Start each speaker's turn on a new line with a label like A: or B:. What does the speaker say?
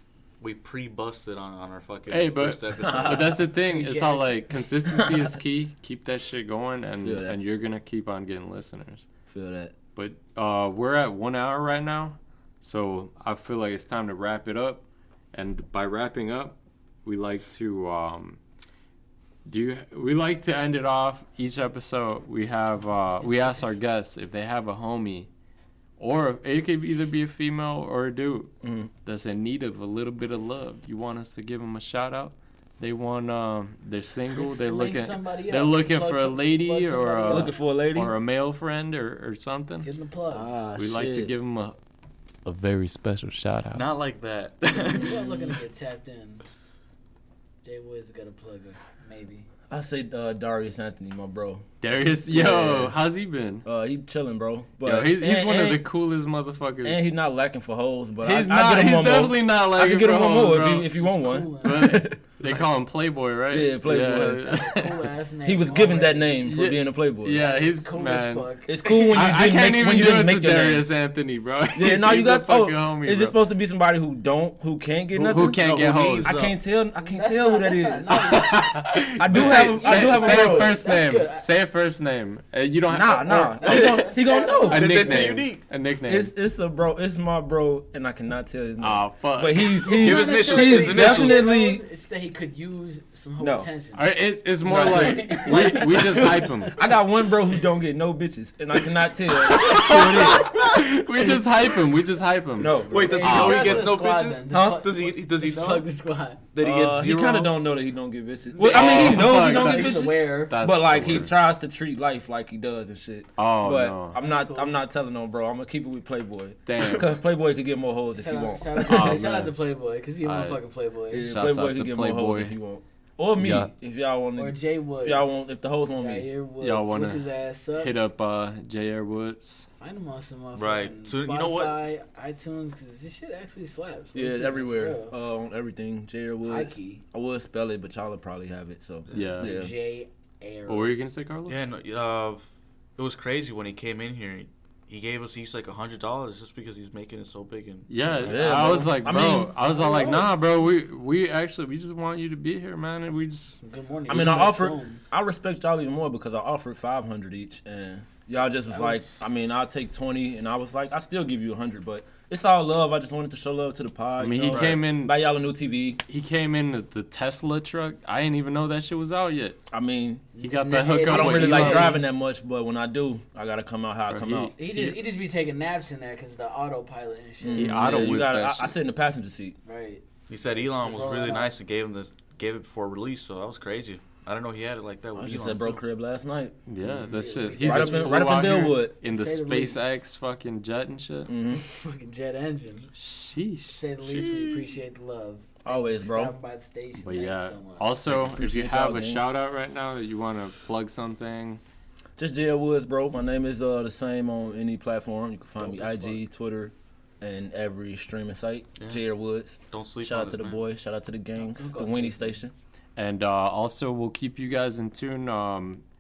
A: we pre-busted on on our fucking
B: Hey, but,
A: first
B: but
A: episode.
B: that's the thing. It's all
C: Jack.
B: like consistency is key. Keep that shit going, and
D: Feel that.
B: and you're gonna keep on getting listeners.
D: Feel that.
B: But uh, we're at one hour right now, so I feel like it's time to wrap it up. And by wrapping up, we like to um, do. we like to end it off each episode. We have uh, we ask our guests if they have a homie, or it could either be a female or a dude that's in need of a little bit of love. You want us to give them a shout out. They want. Um, they're single. They're
C: Link
B: looking.
C: somebody
B: They're
C: up.
B: looking
C: Plug
B: for a
C: some-
B: lady
C: plug
B: or
C: somebody
B: a,
C: up.
D: Looking for a lady.
B: or a male friend or, or something.
C: Give them the plug.
D: Ah,
B: We like to
D: shit.
B: give them a a very special shout out.
A: Not like that.
C: We're not looking to get tapped in. Jay Woods got a plugger, maybe.
D: I say uh, Darius Anthony, my bro.
B: Darius, yo,
D: Yeah.
B: how's he been?
D: Uh, he chilling, bro. But
B: Yo, he's he's
D: and-
B: one of
D: and-
B: the coolest motherfuckers.
D: And he's not lacking for hoes, but I,
B: he's
D: I
B: not.
D: get him
B: He's
D: one more.
B: definitely not
D: I
B: like
D: can get him one more
B: bro.
D: if you, if you want one.
C: Cool
B: But they call him Playboy, right?
D: Yeah, Playboy.
C: Cool
B: Yeah,
C: ass name.
D: He was given that
C: already.
D: name for
B: Yeah.
D: being a playboy.
B: Yeah, he's
C: Cool
B: man.
C: as fuck.
D: it's cool when you
B: I, I
D: didn't
B: can't
D: make, when
B: even
D: you
B: do
D: didn't
B: it to
D: make your name.
B: Darius Anthony, bro.
D: Yeah, now
B: He's
D: you
B: a
D: got. Oh,
B: fucking homie,
D: is
B: bro.
D: it supposed to be somebody who don't, who can't get
A: Who-
D: nothing?
B: who can't get
A: No, who
B: hoes?
D: I can't tell. I can't
C: That's
D: tell
C: not,
D: who that
C: that's
D: is.
C: Not, no,
D: I do
B: Say,
D: have. I
B: say,
D: do have
B: say
D: a
B: a
D: bro.
B: first name.
C: That's good. I-
B: Say a first name. Uh, you don't
D: Nah,
B: have.
D: nah.
B: or-
D: He gon- He gonna
B: A
D: know.
A: That's
B: nickname.
A: it, unique.
B: A nickname.
D: It's it's a bro. It's my bro, and I cannot tell his name.
B: Oh fuck!
D: But he's
A: Give his
D: he's,
A: initials,
D: he's
A: his initials.
D: definitely.
C: It's that he could use some whole
D: No.
C: attention.
B: All right, it's it's more
D: No.
B: like we, we just hype him.
D: I got one bro who don't get no bitches, and I cannot tell. who it is.
B: We just hype him. We just hype him.
D: No.
A: Wait, does he
C: Hey,
A: know he
C: shout out
A: gets
C: to
A: no
C: the squad,
A: bitches?
C: then.
D: Huh?
C: Just
A: Does he? Does he
C: plug- Plug
A: know
C: the squad.
A: that he
D: Uh,
A: gets zero?
D: He kind of don't know that he don't get bitches.
A: Well,
D: I mean, he
B: Oh,
D: knows
B: fuck,
D: he don't get
C: He's
D: bitches,
C: aware.
B: That's
D: but
B: the
D: like he
B: word.
D: tries to treat life like he does and shit.
B: Oh
D: but
B: no!
D: I'm not.
C: Cool.
D: I'm not telling no, bro. I'm gonna keep it with Playboy.
B: Damn.
D: Cause Playboy could get more hoes if
C: Shout
D: he
C: out,
D: want.
C: shout, out,
B: Oh,
C: shout
B: man.
C: out to Playboy, because he's a
B: Alright.
C: motherfucking Playboy.
D: Yeah,
B: Shouts
D: Playboy
B: out
D: could
B: to
D: get more hoes
B: Playboy.
D: if he want. Or me
B: Yeah.
D: if y'all want. to
C: Or Jay Woods.
D: If y'all want. If the hoes want me.
C: Jair Woods.
B: Y'all
C: Y'all
B: wanna
C: Look his ass up.
B: Hit up uh, J.R. Woods.
C: Find him on some motherfucking
A: Right. So, you
C: Spotify,
A: know what?
C: iTunes, because this shit actually slaps.
D: Yeah,
C: Like,
D: it's everywhere.
C: for real.
D: Uh, on everything. J.R. Woods.
C: Ike.
D: I would spell it, but y'all would probably have it. So
B: Yeah.
D: Yeah.
C: J. Air.
B: What were you gonna say, Carlos?
A: Yeah, no, uh, it was crazy when he came in here. He gave us each like a hundred dollars just because he's making it so big and
B: Yeah,
D: Yeah,
B: I
D: bro.
B: was like,
D: I
B: bro, I,
D: mean-
B: was all like, nah, bro, we we actually we just want you to be here, man, and we just
C: Some good morning.
D: I mean, I
C: That's
D: offered.
C: home.
D: I respect y'all even more because I offered five hundred each, and y'all just was
C: That
D: like,
C: was-
D: I mean, I'll take twenty, and I was like, I still give you hundred, but it's all love. I just wanted to show love to the pod.
B: I mean,
D: you
B: he
D: know?
B: came in
D: buy y'all a new TV.
B: he came in with the Tesla truck. I didn't even know that shit was out yet.
D: I mean,
B: He got
C: And
B: the
C: then
B: hook
C: it-
B: up.
D: I don't
B: with
D: really like
B: Elon.
D: driving that much, but when I do, I gotta come out how I
B: Bro,
D: come
B: he-
D: out.
C: He just he just be taking naps in there because the autopilot and shit.
A: Mm-hmm.
B: He auto
D: you
B: whipped
D: gotta-
B: that
D: I, I
B: shit.
D: sit in the passenger seat.
C: Right.
A: He said Elon was
C: Roll
A: really
C: it out.
A: nice and gave him this gave it before release, so that was crazy. I don't know he had it like that.
D: I
A: With
D: was just
A: Elon,
D: at bro
A: Oh, too.
D: crib last night.
B: Yeah, that shit. He
C: Right
B: just
D: up in-
B: flew
D: right up in
B: out here
D: Billwood.
B: in the
C: Say the least.
B: SpaceX fucking jet and shit.
C: Fucking jet engine. To
B: Sheesh.
C: say the least, we appreciate the love.
D: Always, bro.
C: Stop by the station.
B: But
C: Thank you
B: yeah.
C: so much.
B: Also, if you
D: appreciate
B: have
D: y'all,
B: a
D: gang.
B: shout out right now that you want to plug something,
D: Just JL Woods, bro. My name is uh, the same on any platform. You can find
A: Dope as
D: me IG, Twitter, and every streaming site.
A: Yeah.
D: JL Woods.
A: Don't sleep
D: Shout
A: on
D: out
A: this,
D: to the
A: man.
D: boys. Shout out to the gangs.
C: Don't go
D: The
C: sleep.
D: Weenie Station.
B: And uh, also, we'll keep you guys in tune um,